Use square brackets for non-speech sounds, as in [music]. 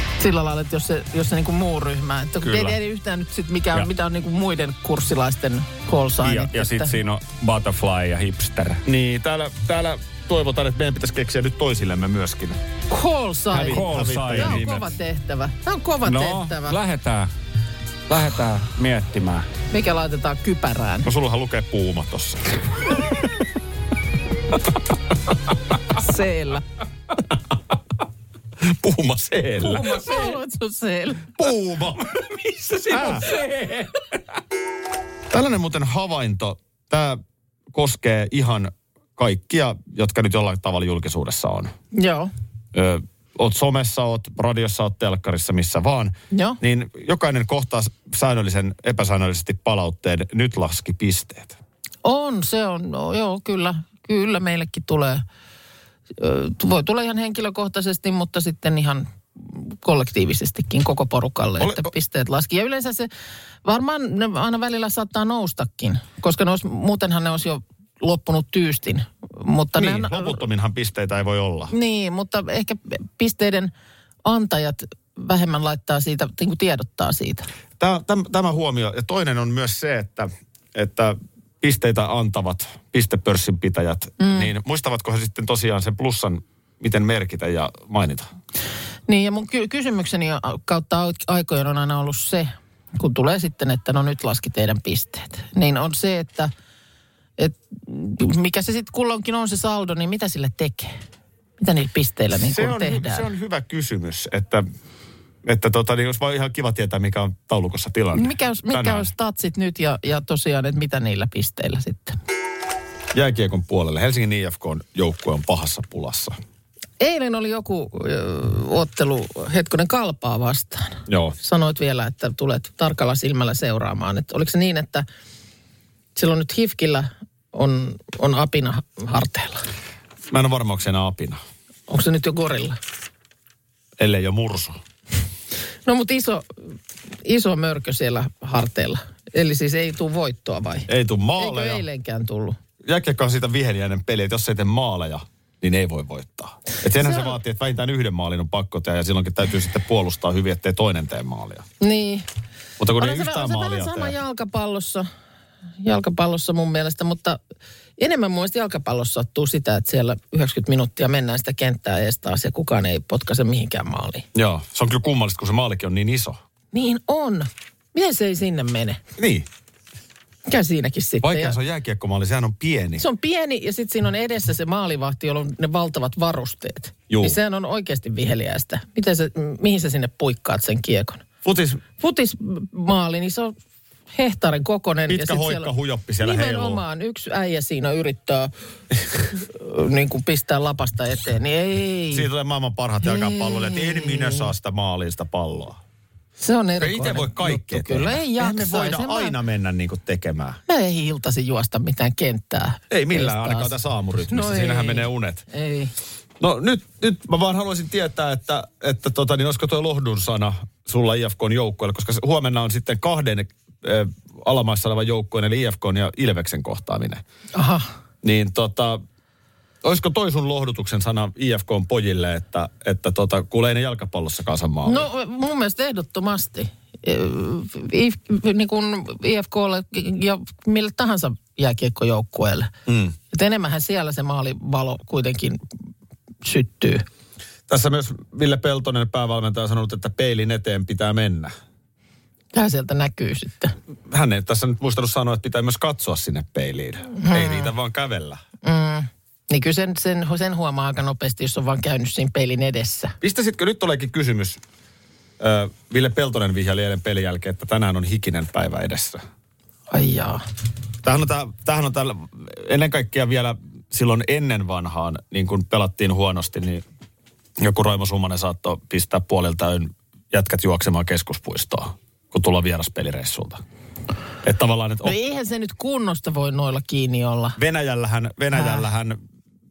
sillä lailla, että jos se, jos se niin kuin muu ryhmä. Että kun Kyllä. ei tiedä yhtään nyt sit mikä on, Ja- mitä on niin kuin muiden kurssilaisten call sign. Ja, ja sitten siinä on Butterfly ja Hipster. Niin, täällä, täällä toivotaan, että meidän pitäisi keksiä nyt toisillemme myöskin. Call sign. Tämä Call sign. on kova tehtävä. Tämä on kova No, tehtävä. lähetään. Lähetään miettimään. mikä laitetaan kypärään? [laughs] No sullahan lukee puuma tossa. Seellä. [laughs] Puuma seellä. Mä luulen, että se on seellä. Puuma. [laughs] Missä siinä on Tällainen muuten havainto, tämä koskee ihan kaikkia, jotka nyt jollain tavalla julkisuudessa on. Joo. Ö, oot somessa, oot radiossa, oot telkkarissa, missä vaan. Joo. Niin jokainen kohtaa säännöllisen, epäsäännöllisesti palautteen, nyt laski pisteet. On, se on. No, joo, kyllä. Kyllä meillekin tulee. Ö, Voi tulla ihan henkilökohtaisesti, mutta sitten ihan kollektiivisestikin koko porukalle, Ole- Ole, että pisteet laski. Ja yleensä se varmaan ne aina välillä saattaa noustakin, koska ne olisi, muutenhan ne olisi jo loppunut tyystin. Mutta Niin, ne, loputtominhan pisteitä ei voi olla. Niin, mutta ehkä pisteiden antajat vähemmän laittaa siitä, niin kuin tiedottaa siitä. Tämä, täm- tämä huomio. Ja toinen on myös se, että, että pisteitä antavat pistepörssin pitäjät, mm. niin muistavatko he sitten tosiaan sen plussan, miten merkitä ja mainita? Niin, ja mun ky- kysymykseni on- kautta au- aikojen on aina ollut se, kun tulee sitten, että no nyt laski teidän pisteet. Niin on se, että et, mikä se sitten kulloinkin on se saldo, niin mitä sille tekee? Mitä niillä pisteillä niin se, kun on, tehdään? se on hyvä kysymys, että, että tota, niin olisi vaan ihan kiva tietää, mikä on taulukossa tilanne. Niin Mikä, on, mikä tänään. on statsit nyt ja, ja tosiaan, että mitä niillä pisteillä sitten? Jääkiekon puolelle. Helsingin IFK on joukkue on pahassa pulassa. Eilen oli joku ö, ottelu, hetkonen kalpaa vastaan. Joo. Sanoit vielä, että tulet tarkalla silmällä seuraamaan. Että oliko se niin, että silloin nyt HIFKillä on, on apina harteilla? Mä en ole varma, onko se enää apina, Onko se nyt jo gorilla? ellei jo mursu. No mutta iso, iso mörkö siellä harteilla. Eli siis ei tule voittoa vai? Ei tule Eikö maaleja. eilenkään tullut? jääkiekko on siitä viheliäinen peli, että jos ei tee maaleja, niin ei voi voittaa. Et senhän se, se vaatii, että vähintään yhden maalin on pakko tehdä ja silloinkin täytyy sitten puolustaa hyvin, ettei toinen tee maalia. Niin. Mutta kun ei se, vähän- yhtään se vähän maalia sama tee. jalkapallossa, jalkapallossa mun mielestä, mutta enemmän mun mielestä jalkapallossa sattuu sitä, että siellä 90 minuuttia mennään sitä kenttää ees taas ja kukaan ei potkaise mihinkään maaliin. Joo, se on kyllä kummallista, kun se maalikin on niin iso. Niin on. Miten se ei sinne mene? Niin, Mikä siinäkin sitten? vaikea Ja- se on jääkiekkomaali, sehän on pieni. se on pieni ja sitten siinä on edessä se maalivahti, jolla on ne valtavat varusteet. Juu. Niin sehän on oikeasti viheliäistä. Miten se, mihin sä sinne puikkaat sen kiekon? Futis, futismaali, niin se on hehtaarin kokoinen. Pitkä ja sit hoikka on- hujoppi siellä Nimenomaan yksi äijä siinä yrittää [laughs] niin kuin pistää lapasta eteen, niin ei. siitä tulee maailman parhaat Niin. jalkapalloilijat, en minä saa sitä maalista palloa. se on Ei erikoinen itse voi kaikkea juttu, Kyllä tehdä. ei jaksa. Eihän me voida Sen aina mennä niinku tekemään. Mä, mä ei iltasi juosta mitään kenttää. Ei millään Ees taas. ainakaan tässä aamurytmissä, No siinähän ei. menee unet. Ei. No nyt, nyt mä vaan haluaisin tietää, että, että tota, niin olisiko tuo lohdun sana sulla IFKn joukkueelle, koska se- huomenna on sitten kahden äh, alamaissa olevan joukkueen, eli IFKn ja Ilveksen kohtaaminen. Aha. Niin tota, olisiko toi sun lohdutuksen sana IFKn pojille, että, että tota, kuulee ne jalkapallossa kasamaa? No mun mielestä ehdottomasti. Ö, if, niin kuin IFKlle ja mille tahansa jääkiekkojoukkueelle. Mm. Et enemmänhän siellä se maalivalo kuitenkin syttyy. Tässä myös Ville Peltonen päävalmentaja on sanonut, että peilin eteen pitää mennä. Tämä sieltä näkyy sitten. Hän ei tässä nyt muistanut sanoa, että pitää myös katsoa sinne peiliin. Ei niitä vaan kävellä. Niin kyllä sen, sen, sen huomaa aika nopeasti, jos on vaan käynyt siinä peilin edessä. Pistäisitkö, nyt oleekin kysymys, ö, Ville Peltonen vihjaili eilen pelin jälkeen, että tänään on hikinen päivä edessä. Ai jaa. Tämähän on, tää, tämähän on täällä ennen kaikkea vielä silloin ennen vanhaan, niin kun pelattiin huonosti, niin joku Raimo Summanen saattoi pistää puoliltäyn jätkät juoksemaan keskuspuistoa, kun tullaan vieraspelireissulta. Että tavallaan, että No op, eihän se nyt kunnosta voi noilla kiinni olla. Venäjällähän, Venäjällähän